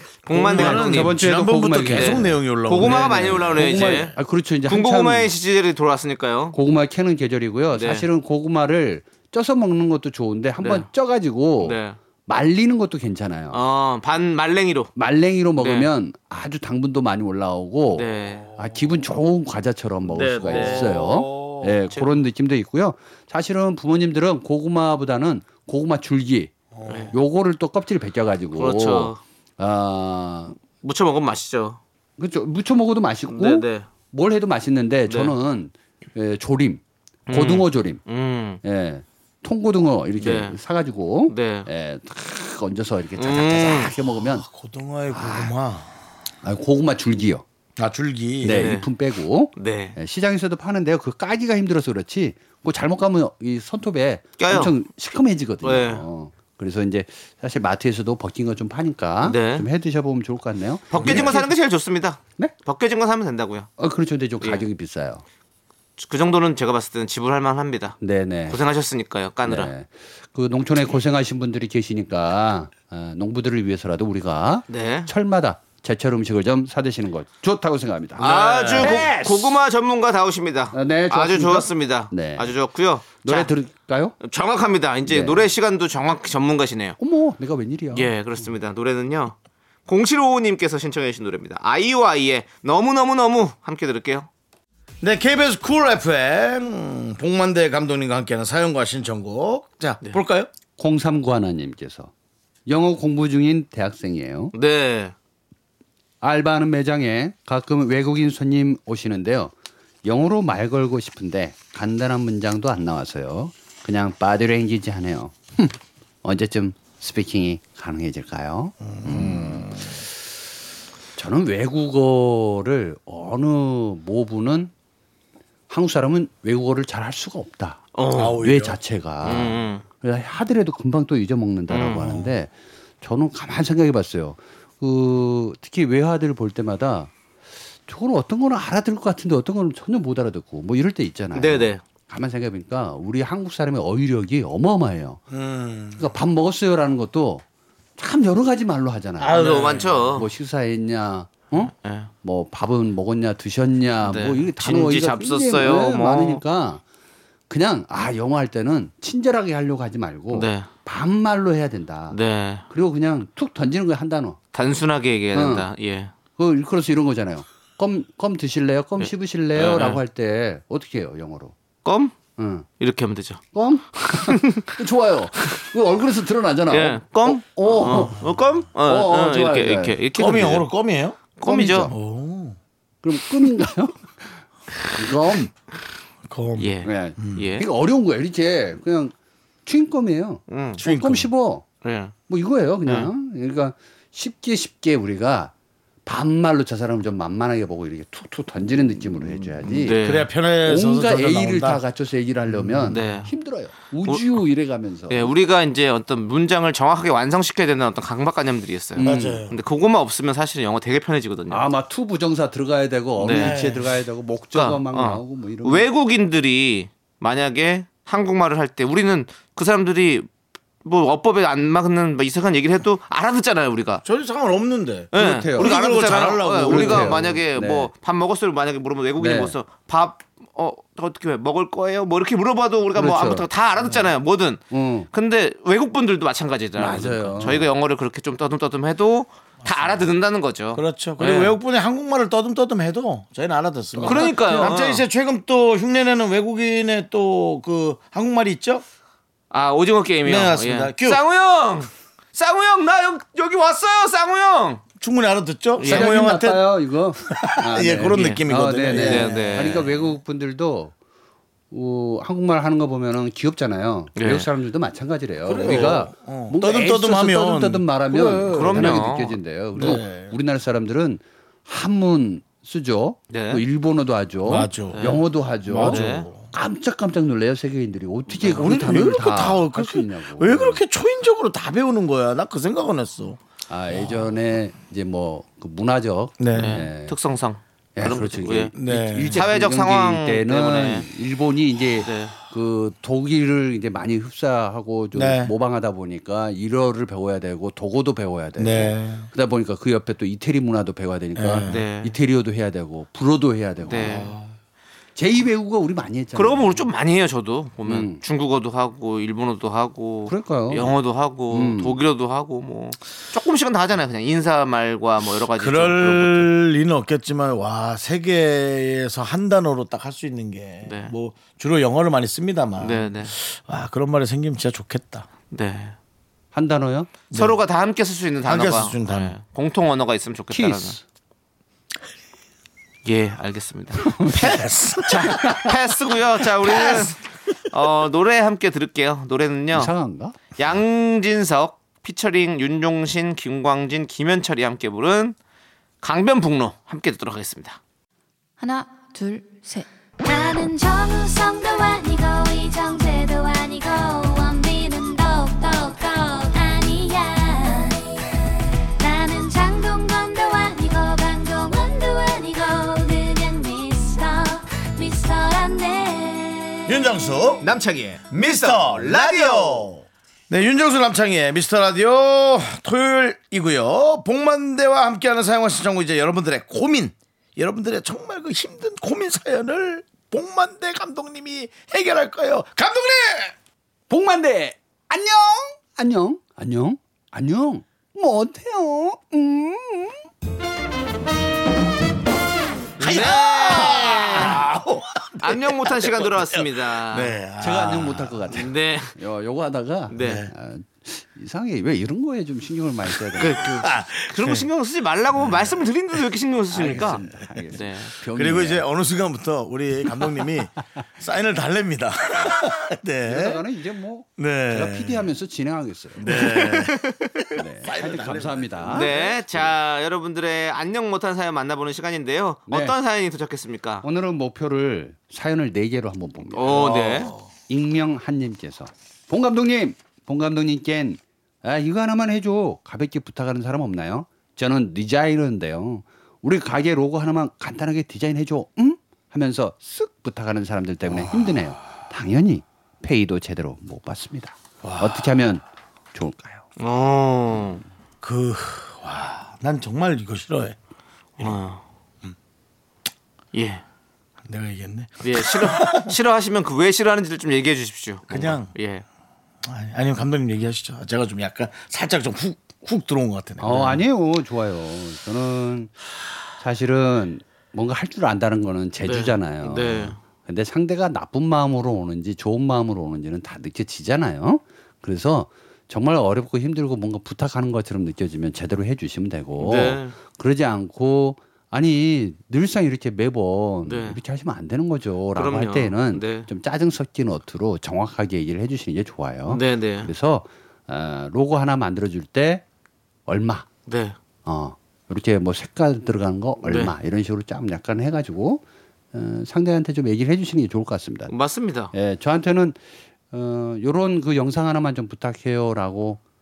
복만대 고구마는 감독님. 저번 주에도 지난번부터 고구마 얘기- 계속 네. 내용이 올라오네. 고구마가 많이 올라오네요, 이제. 아 그렇죠 이제 군고구마의 한참 시절이 돌아왔으니까요. 고구마 캐는 계절이고요. 네. 사실은 고구마를 쪄서 먹는 것도 좋은데 한번 네. 쪄가지고 네. 말리는 것도 괜찮아요. 어, 반 말랭이로. 말랭이로 먹으면 아주 당분도 많이 올라오고 네. 아, 기분 좋은 과자처럼 먹을 네, 수가 네. 있어요. 예, 제- 그런 느낌도 있고요. 사실은 부모님들은 고구마보다는 고구마 줄기 요거를 또 껍질을 벗겨가지고 어. 그렇죠. 아 무쳐 먹으면 맛있죠. 그렇죠 무쳐 먹어도 맛있고 네, 네. 뭘 해도 맛있는데 저는 예, 조림, 고등어 조림, 음. 예, 통고등어 이렇게 네. 사가지고 네. 음. 예, 탁 얹어서 이렇게 자작자작 해 먹으면 아, 고등어에 고구마. 아, 고구마 줄기요. 아 줄기. 네, 네. 잎은 빼고 네. 예, 시장에서도 파는데요. 그 까기가 힘들어서 그렇지. 그거 잘못 가면 이 손톱에 껴요. 엄청 시큼해지거든요. 네. 어, 그래서 이제 사실 마트에서도 벗긴 거 좀 파니까 네. 좀 해 드셔보면 좋을 것 같네요. 벗겨진 거 사는 게 제일 좋습니다. 네? 벗겨진 거 사면 된다고요. 어, 그렇죠. 근데 예. 좀 가격이 비싸요. 그 정도는 제가 봤을 때는 지불할 만합니다. 네네. 고생하셨으니까요, 까느라. 네. 그 농촌에 고생하신 분들이 계시니까 어, 농부들을 위해서라도 우리가 네. 철마다 제철 음식을 좀 사드시는 것 좋다고 생각합니다. 아주 고, 구마 전문가 다우십니다. 아, 네, 아주 좋았습니까? 좋았습니다. 네. 아주 좋고요. 노래 자, 들을까요? 정확합니다. 이제 네. 노래 시간도 정확히 전문가시네요. 어머, 내가 웬일이야? 예, 그렇습니다. 노래는요. 0755님께서 신청해 주신 노래입니다. 아이오아이의 너무너무너무 함께 들을게요. 네, KBS 쿨 FM 복만대 감독님과 함께하는 사연과 신청곡. 자, 볼까요? 039 하나님께서 영어 공부 중인 대학생이에요. 네. 알바하는 매장에 가끔 외국인 손님 오시는데요. 영어로 말 걸고 싶은데 간단한 문장도 안 나와서요. 그냥 바디랭귀지 하네요. 흠, 언제쯤 스피킹이 가능해질까요? 음. 저는 외국어를 어느 모부는 한국 사람은 외국어를 잘 할 수가 없다. 아, 오히려. 뇌 어, 자체가 음. 그래서 하더라도 금방 또 잊어먹는다라고 하는데 저는 가만 생각해 봤어요. 그 특히 외화들을 볼 때마다 저걸 어떤 거는 알아들을 것 같은데 어떤 거는 전혀 못 알아듣고 뭐 이럴 때 있잖아요. 네네. 가만 생각해 보니까 우리 한국 사람의 어휘력이 어마어마해요. 음. 그러니까 밥 먹었어요라는 것도 참 여러 가지 말로 하잖아요. 아유, 너무 많죠. 뭐 식사했냐? 어? 네. 뭐 밥은 먹었냐 드셨냐 네. 뭐 이게 진지 단어가 잡섰어요, 뭐. 많으니까 그냥 아 영어 할 때는 친절하게 하려고 하지 말고 네. 반말로 해야 된다. 네. 그리고 그냥 툭 던지는 거야 한 단어. 단순하게 얘기해야 응. 된다. 예. 그 일컬어서 이런 거잖아요. 껌 껌 드실래요? 껌 네, 네. 씹으실래요?라고 할 때 어떻게 해요 영어로? 껌? 응. 이렇게 하면 되죠. 껌? 좋아요. 그 얼굴에서 드러나잖아. 예. 껌? 어, 어, 어, 어, 껌? 어, 어, 어, 어, 좋아요, 이렇게, 네. 이렇게, 이렇게. 껌이 하면 영어로 돼요. 껌이에요? 껌이죠. 오. 그럼 껌인가요? 껌. 껌. 예. 예. 음. 예. 이게 어려운 거예요. 이제 그냥 추인껌이에요. 응. 어, 껌 씹어. 예. 뭐 이거예요, 그냥. 그러니까 쉽게 쉽게 우리가 반말로 저 사람을 좀 만만하게 보고 이렇게 툭툭 던지는 느낌으로 해줘야지. 네. 그래야 편해서 온갖 저절로 A를 나온다. 다 갖춰서 얘기를 하려면 음, 네. 힘들어요. 우주 이래가면서. 예, 우리가 이제 어떤 문장을 정확하게 완성시켜야 되는 어떤 강박관념들이 있어요. 맞아요. 근데 그거만 없으면 사실은 영어 되게 편해지거든요. 아마 투 부정사 들어가야 되고 어느 네. 위치에 들어가야 되고 목적어 그러니까, 막 어, 나오고 뭐 이런. 외국인들이 만약에 한국말을 할 때 우리는 그 사람들이 뭐 어법에 안 맞는 막 이상한 얘기를 해도 알아듣잖아요 우리가. 전혀 상관없는데. 예, 그렇대요. 우리가 우리가 그걸 알아듣잖아요. 잘하려고. 예, 우리가 그렇대요. 만약에 네. 뭐 밥 먹었어요 만약에 물으면 외국인이 네. 먹었어 밥어 어떻게 해? 먹을 거예요 뭐 이렇게 물어봐도 우리가 뭐 그렇죠. 아무튼 다 알아듣잖아요 뭐든. 응. 근데 외국 분들도 마찬가지잖아요. 맞아요. 그러니까 저희가 영어를 그렇게 좀 떠듬떠듬해도 다 알아듣는다는 거죠. 그렇죠. 그리고 예. 외국분이 한국말을 떠듬떠듬해도 저희는 알아듣습니다. 그러니까요. 남자 이제 최근 또 흉내내는 외국인의 또 그 한국말이 있죠? 아 오징어 게임이요. 네, 맞습니다. 큐. 쌍우 형, 쌍우 형, 나 여, 여기 왔어요, 쌍우 형. 충분히 알아듣죠? 예. 쌍호 형한테 나빠요 이거. 아, 예, 네. 그런 예. 느낌이거든요. 어, 예. 네네. 네, 네. 아니, 그러니까 외국 분들도 어, 한국말 하는 거 보면은 귀엽잖아요. 네. 외국 사람들도 마찬가지래요. 그래요. 우리가 어. 뭔가 떠듬떠듬하면. 애써서 떠듬떠듬 말하면 그래. 네. 그단하게 그럼요. 느껴진대요. 그리고 우리나라 사람들은 한문 쓰죠. 네. 또 일본어도 하죠. 맞아. 영어도 하죠. 맞아. 네. 깜짝깜짝 놀래요 세계인들이 어떻게 그 우리는 왜 단어를 그렇게 다, 다할수 그렇게, 있냐고. 왜 그렇게 초인적으로 다 배우는 거야? 나 그 생각은 했어. 아 예전에 이제 뭐그 문화적 네. 네. 특성상 예, 그런 그렇죠. 거죠. 이게 예. 네. 일제 사회적 강점기 상황 때는 때문에. 일본이 이제 네. 그 독일을 이제 많이 흡사하고 좀 네. 모방하다 보니까 일어를 배워야 되고 독어도 배워야 되고 네. 그러다 보니까 그 옆에 또 이태리 문화도 배워야 되니까 네. 이태리어도 해야 되고 불어도 해야 되고 네. 제2 외국어 우리 많이 했잖아요. 그러고 보면 좀 많이 해요 저도 보면 음. 중국어도 하고 일본어도 하고 그럴까요? 영어도 하고 독일어도 하고 뭐 조금씩은 다 하잖아요 그냥 인사말과 뭐 여러 가지 좀 그런 것들. 그럴 리는 없겠지만 와 세계에서 한 단어로 딱 할 수 있는 게 뭐 네. 주로 영어를 많이 씁니다만 네, 네, 와 그런 말이 생기면 진짜 좋겠다. 네. 한 단어요? 서로가 다 함께 쓸 수 있는 함께 단어가 네. 그 쓸수 있는 단어. 공통 언어가 있으면 좋겠다라는 키스. 예, 알겠습니다. 패스. 자, 패스고요. 자, 우리는 어, 노래 함께 들을게요. 노래는요. 이상한가? 양진석 피처링 윤종신, 김광진, 김현철이 함께 부른 강변북로 함께 듣도록 하겠습니다. 하나, 둘, 셋. 나는 정우성도 아니고 이정재도 아니고 원빈은 더욱더 아니야 나는 장동건도 아니고 강동원도 아니고 그냥 미스터 미스터란데 윤정수 남창희의 미스터 라디오. 네, 윤정수 남창희의 미스터 라디오 토요일이고요. 복만대와 함께하는 사용화 시청구 이제 여러분들의 고민, 여러분들의 정말 그 힘든 고민 사연을 복만대 감독님이 해결할 거예요. 감독님! 복만대 안녕 안녕 안녕 안녕 뭐 어때요? 음. 안녕 못한 시간 돌아왔습니다. 네. 아, 제가 안녕 못할 것 같아요. 네. 요 요거 하다가 네. 아, 이상하게 왜 이런 거에 좀 신경을 많이 써야 되나? 그, 그, 그런 거 신경 쓰지 말라고 말씀을 드리는데 왜 이렇게 신경 쓰십니까? 네. 알겠습니다. 네. 병이네. 그리고 이제 어느 순간부터 우리 감독님이 사인을 달랩니다. 네. 이러다가는 이제 뭐 네. 제가 PD 하면서 진행하겠어요. 네. 하여튼 감사합니다. 네, 자 여러분들의 안녕 못한 사연 만나보는 시간인데요. 네. 어떤 사연이 도착했습니까? 오늘은 목표를 사연을 네 개로 한번 봅니다. 오, 네. 익명 한님께서 봉 감독님, 봉 감독님께는 아 이거 하나만 해줘 가볍게 부탁하는 사람 없나요? 저는 디자이너인데요. 우리 가게 로고 하나만 간단하게 디자인해줘, 응? 하면서 쓱 부탁하는 사람들 때문에 힘드네요. 당연히 페이도 제대로 못 받습니다. 어떻게 하면 좋을까요? 어, 그, 와, 난 정말 이거 싫어해. 어. 예, 내가 얘기했네. 예 싫어 싫어하시면 그 왜 싫어하는지를 좀 얘기해 주십시오. 그냥- 예, 아니, 아니요, 감독님 얘기하시죠. 제가 좀 약간 살짝 좀 훅, 훅 들어온 것 같은데. 네. 어 아니에요, 좋아요. 저는 사실은 뭔가 할 줄 안다는 거는 재주잖아요. 네. 네. 근데 상대가 나쁜 마음으로 오는지 좋은 마음으로 오는지는 다 느껴지잖아요. 그래서 정말 어렵고 힘들고 뭔가 부탁하는 것처럼 느껴지면 제대로 해주시면 되고 네. 그러지 않고 아니 늘상 이렇게 매번 네. 이렇게 하시면 안 되는 거죠라고 그럼요. 할 때는 네. 좀 짜증 섞인 어투로 정확하게 얘기를 해주시는 게 좋아요. 네, 네, 그래서 어, 로고 하나 만들어 줄 때 얼마 네. 어 이렇게 뭐 색깔 들어간 거 얼마 이런 식으로 좀 약간 해가지고 어, 상대한테 좀 얘기를 해주시는 게 좋을 것 같습니다. 맞습니다. 예, 저한테는 어 요런 그 영상 하나만 좀 부탁해요라고